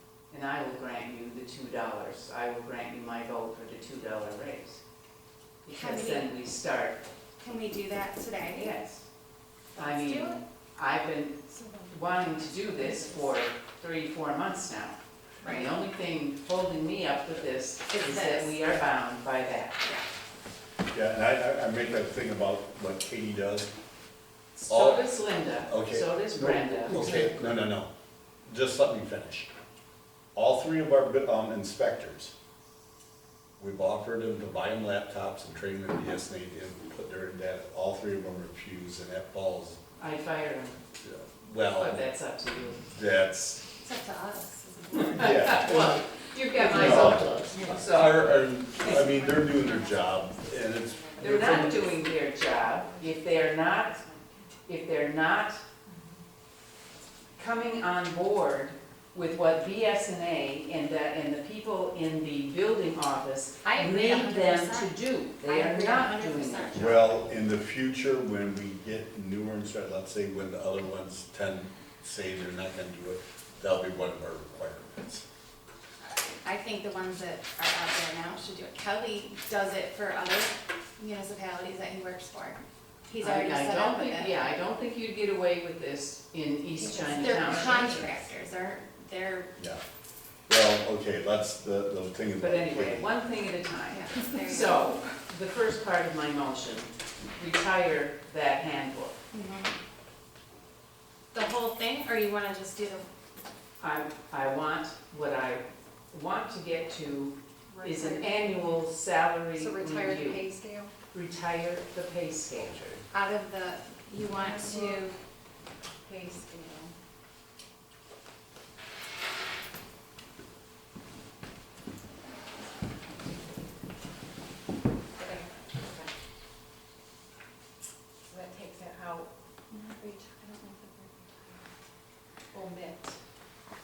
and I will grant you the two dollars. I will grant you my vote for the two dollar raise. Because Can we- then we start, Can we do that today? yes. I Let's do mean, it. I've been wanting to do this for three, four months now. And Right. the only thing holding me up with this Is is that this. we are bound by that. Yeah, and I, I, I make that thing about what Katie does. So Oh. does Linda, Okay. so does Brenda. Okay, no, no, no, just let me finish. All three of our, bid- um, inspectors, we've offered them to buy them laptops and train them, yes, they did, put their data, all three of them refused, and that falls, I fire them, uh, but well, that's up to you. that's, It's up to us. isn't it? yeah. Well, you've got my No. vote, so Our- our- I mean, they're doing their job, and it's. they're not doing their job if they're not, if they're not coming on board with what BSNA and the, and the people in the building office I agree a need hundred them percent. to do. I They are agree a not hundred doing that. percent. Well, in the future, when we get newer inspectors, let's say when the other ones tend, say they're not gonna do it, that'll be one of our requirements. I think the ones that are out there now should do it. Kelly does it for other municipalities that he works for. He's already I- I set don't up with think- it. Yeah, I don't think you'd get away with this in East Chinatown. They're contractors, they're, they're, Yeah. Well, okay, that's the, the thing. is- But anyway, one thing at a time. yeah, they're. So, the first part of my motion, retire that handbook. Mhm. The whole thing, or you wanna just do the? I, I want, what I want to get to is an annual salary So retire the review. pay scale? Retire the pay scale. out of the, you want to, Pay scale. So that takes it out, omit.